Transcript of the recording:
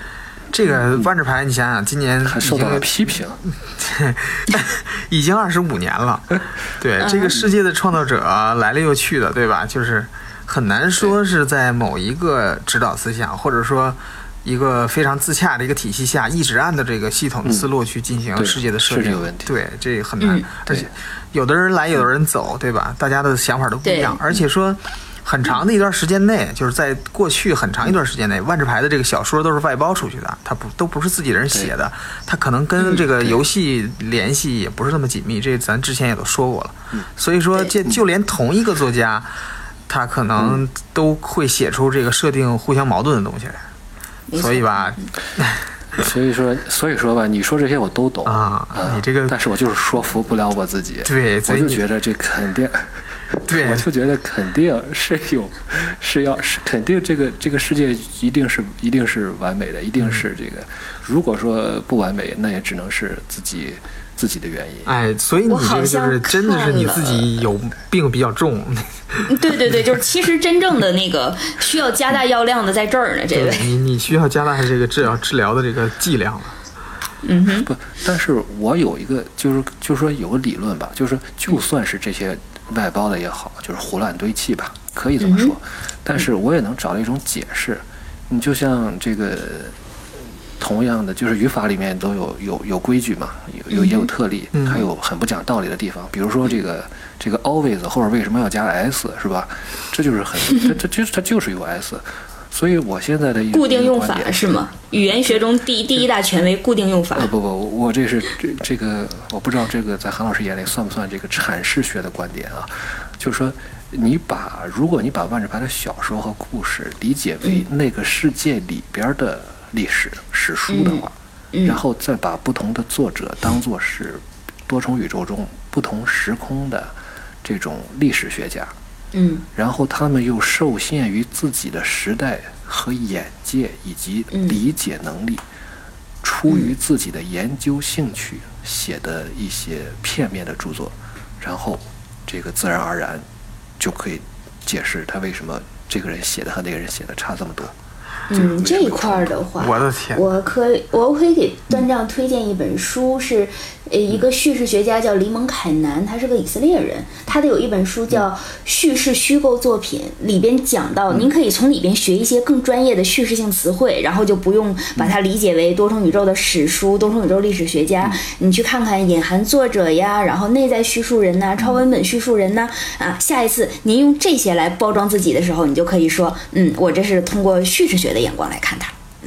这个万智牌，你想想，今年还已受到了经批评。嗯已经二十五年了，嗯对这个世界的创造者来了又去的，对吧？就是很难说是在某一个指导思想，或者说一个非常自洽的一个体系下，一直按照这个系统思路去进行嗯对世界的设是这定。个问题对，这很难嗯。而且有的人来，有的人走，对吧？大家的想法都不一样，对而且说。很长的一段时间内，就是在过去很长一段时间内，万智牌的这个小说都是外包出去的，它不都不是自己人写的，它可能跟这个游戏联系也不是那么紧密，这咱之前也都说过了。嗯所以说，这就连同一个作家，他可嗯能都会写出这个设定互相矛盾的东西来。没错所以吧，所以说，所以说吧，你说这些我都懂啊你这个但是我就是说服不了我自己。对所我以就你觉得这肯定，对 嗯我就觉得肯定是有，是要是肯定这个这个世界一定是一定是完美的，一定是这个。嗯如果说不完美，那也只能是自己自己的原因。哎，所以你我这好个就像是真的是你看自己有病比较 重，对对对，就是其实真正的那个需要加大药量的在这儿呢，这位。你你需要加大这个治疗治疗的这个剂量了。嗯哼，不，但是我有一个，就是就是说有个理论吧，就是说就算是这些外包的也好，就是胡乱堆砌吧，可以这嗯么说。但是我也能找到一种解释。你就像这个，同样的，就是语法里面都有有有规矩嘛，有有也有特例，嗯还有很不讲道理的地方，比如说这个这个 always 后面为什么要加 s 是吧？这就是很它它就是它就是有 s，所以我现在的一个固定一个用观法点是吗？语言学中第第一大权威固定用法呃，。不不，我我这是这这个，我不知道这个在韩老师眼里算不算这个阐释学的观点啊？就是说，你把如果你把万智牌的小说和故事理解为那个世界里边儿的历史史书的话，然后再把不同的作者当作是多重宇宙中不同时空的这种历史学家，嗯然后他们又受限于自己的时代和眼界以及理解能力，出于自己的研究兴趣写的一些片面的著作，然后这个自然而然就可以解释他为什么这个人写的和那个人写的差这么多。嗯，这一块儿的话，我的天我可以，我可以给端丈推荐一本书，是呃一个叙事学家叫黎蒙凯南，他是个以色列人，他的有一本书叫《叙事虚构作品》，里边讲到，您可以从里边学一些更专业的叙事性词汇，然后就不用把它理解为多重宇宙的史书、多重宇宙历史学家，你去看看隐含作者呀，然后内在叙述人呐、超文本叙述人呐、啊，下一次您用这些来包装自己的时候，你就可以说，嗯，我这是通过叙事学的眼光来看它。